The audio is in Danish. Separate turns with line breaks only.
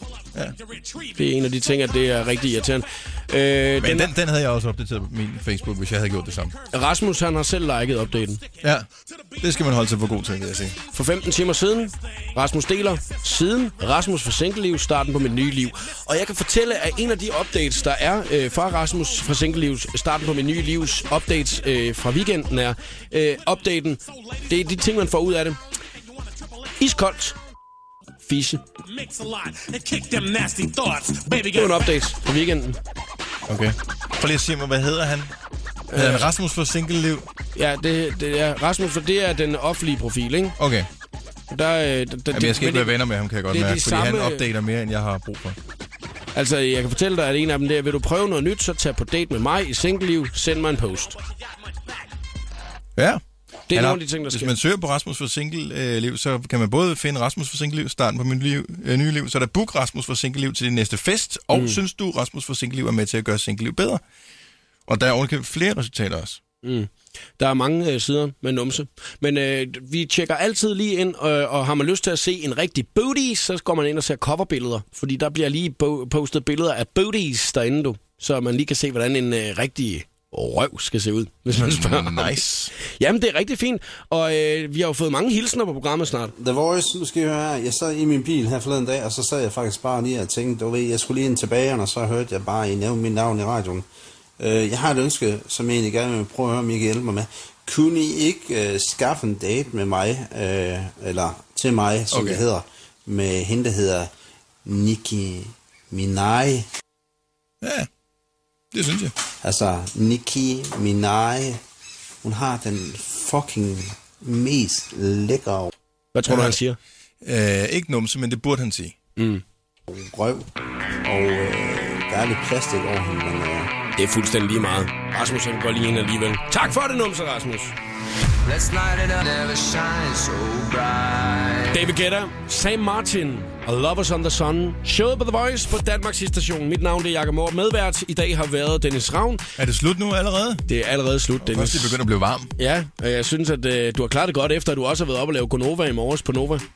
Ja.
Det er en af de ting, at det er rigtig irriterende. Øh,
Men den, den havde jeg også opdateret på min Facebook, hvis jeg havde gjort det samme.
Rasmus, han har selv liket opdaten.
Ja, det skal man holde sig for god til, vil jeg sige.
For 15 timer siden, Rasmus deler siden Rasmus for single-liv, starten på mit nye liv. Og jeg kan fortælle, at en af de updates, der er øh, fra Rasmus fra single-liv, starten på mit nye livs updates øh, fra weekenden er, øh, updaten, det er de ting, man får ud af det. Iskoldt. Fise.
Mix a lot and kick them nasty thoughts. Baby,
Det var
get
en update fra weekenden.
Okay. Prøv lige at sige mig, hvad hedder han? Hedder
Øh.
han Rasmus for single-liv?
Ja, det, det er Rasmus, for det er den offentlige profil, ikke? Der,
Okay.
øh, der, der,
Jamen, jeg skal ikke være venner med ham, kan jeg godt
det er
mærke, fordi
de
samme... han
samme- øh,
opdater mere, end jeg har brug for.
Altså, jeg kan fortælle dig, at en af dem der, vil du prøve noget nyt, så tag på date med mig i single-liv, send mig en post.
Ja.
Det er
Han
nogle
har-
af de ting, der
Hvis
sker.
man søger på Rasmus for single-liv, så kan man både finde Rasmus for single-liv, starten på min liv, øh, nye liv, så er der book Rasmus for single-liv til din næste fest, og mm. synes du, Rasmus for single-liv er med til at gøre single-liv bedre? Og der er ordentligt flere resultater også.
Mm. Der er mange øh, sider med numse. Men øh, vi tjekker altid lige ind, øh, og har man lyst til at se en rigtig booty, så går man ind og ser coverbilleder. Fordi der bliver lige bo- postet billeder af booties derinde, du. Så man lige kan se, hvordan en øh, rigtig røv skal se ud, hvis man spørger. om det.
Nice.
Jamen, det er rigtig fint. Og øh, vi har jo fået mange hilsner på programmet snart.
The Voice, nu skal I høre her. Jeg sad i min bil her forleden dag, og så sad jeg faktisk bare lige og tænkte, du ved, jeg skulle lige ind tilbage, og så hørte jeg bare, I nævnte mit navn i radioen. Øh, Jeg har et ønske, som jeg egentlig gerne vil prøve at høre, om I kan hjælpe mig med. Kunne I ikke øh, skaffe en date med mig, øh, eller til mig, som
Okay.
okay. det hedder, med hende, der hedder Nicki Minaj?
Ja, det synes jeg.
Altså, Nicki Minaj, hun har den fucking mest lækre
Hvad tror du, han siger?
Øh, ikke numse, men det burde han sige.
Mm.
røv, og øh, der er lidt plastik over hende, men øh,
Det er fuldstændig lige meget. Rasmus, han går lige ind alligevel. Tak for det, numse, Rasmus.
Let's light it up, never shine so bright.
David Guetta, Sam Martin og Lovers on the Sun. Showet på The Voice på Danmarks station. Mit navn det er Jakob Mort. Medvært i dag har været Dennis Ravn.
Er det slut nu allerede?
Det er allerede slut, Dennis.
Først det begynder at blive varm.
Ja, og jeg synes, at øh, du har klaret det godt, efter at du også har været oppe og lave Gonova i morges på Nova.